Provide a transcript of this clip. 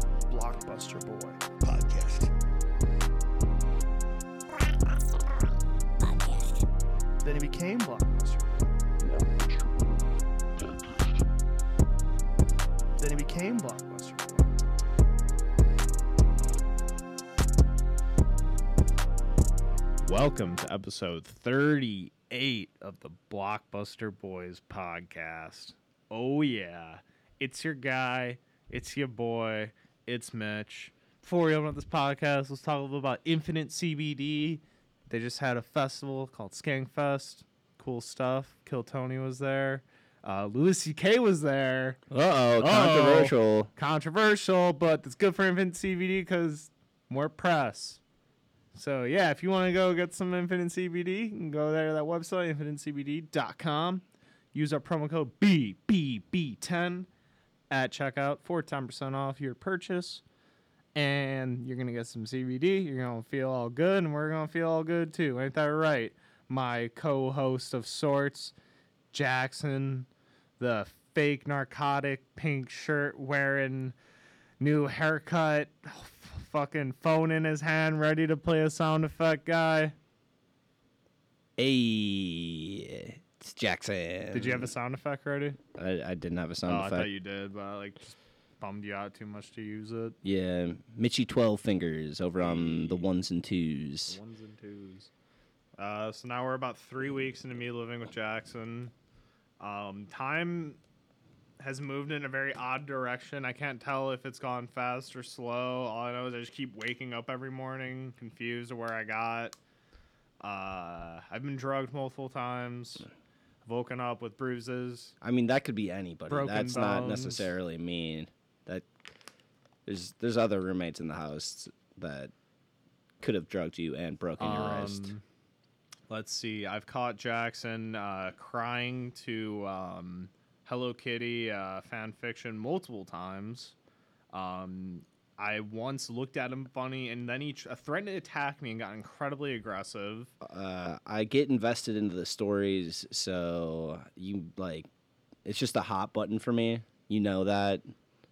Blockbuster Boy. podcast. Then he became Blockbuster Boy. Then he became Blockbuster Boy. Welcome to episode 38 of the Blockbuster Boys podcast. Oh, yeah. It's your guy. It's your boy. It's Mitch. Before we open up this podcast, let's talk a little about Infinite CBD. They just had a festival called Skankfest. Cool stuff. Kill Tony was there. Uh, Louis C.K. was there. Uh oh, controversial. Controversial, but it's good for Infinite CBD because more press. So yeah, if you want to go get some Infinite CBD, you can go there to that website, infinitecbd.com. Use our promo code BBB10 at checkout for 10% off your purchase. And you're going to get some CBD. You're going to feel all good, and we're going to feel all good too. Ain't that right? My co host of sorts, Jackson, the fake narcotic pink shirt wearing new haircut, f- fucking phone in his hand, ready to play a sound effect guy. Hey, it's Jackson. Did you have a sound effect ready? I, I didn't have a Oh, sound I effect. thought you did, but I like just bummed you out too much to use it. yeah, Mitchy Twelve Fingers over on the ones and twos. Ones and twos. Uh, so now we're about three weeks into me living with Jackson. Um, time has moved in a very odd direction. I can't tell if it's gone fast or slow. All I know is I just keep waking up every morning confused of where I got. Uh, I've been drugged multiple times. I've woken up with bruises. I mean, that could be anybody. Broken That's not bones. necessarily mean. That there's there's other roommates in the house that could have drugged you and broken your wrist. Um, Let's see. I've caught Jackson uh, crying to um, Hello Kitty uh, fan fiction multiple times. Um, I once looked at him funny, and then he tr- threatened to attack me and got incredibly aggressive. Uh, I get invested into the stories, so you like, it's just a hot button for me. You know that.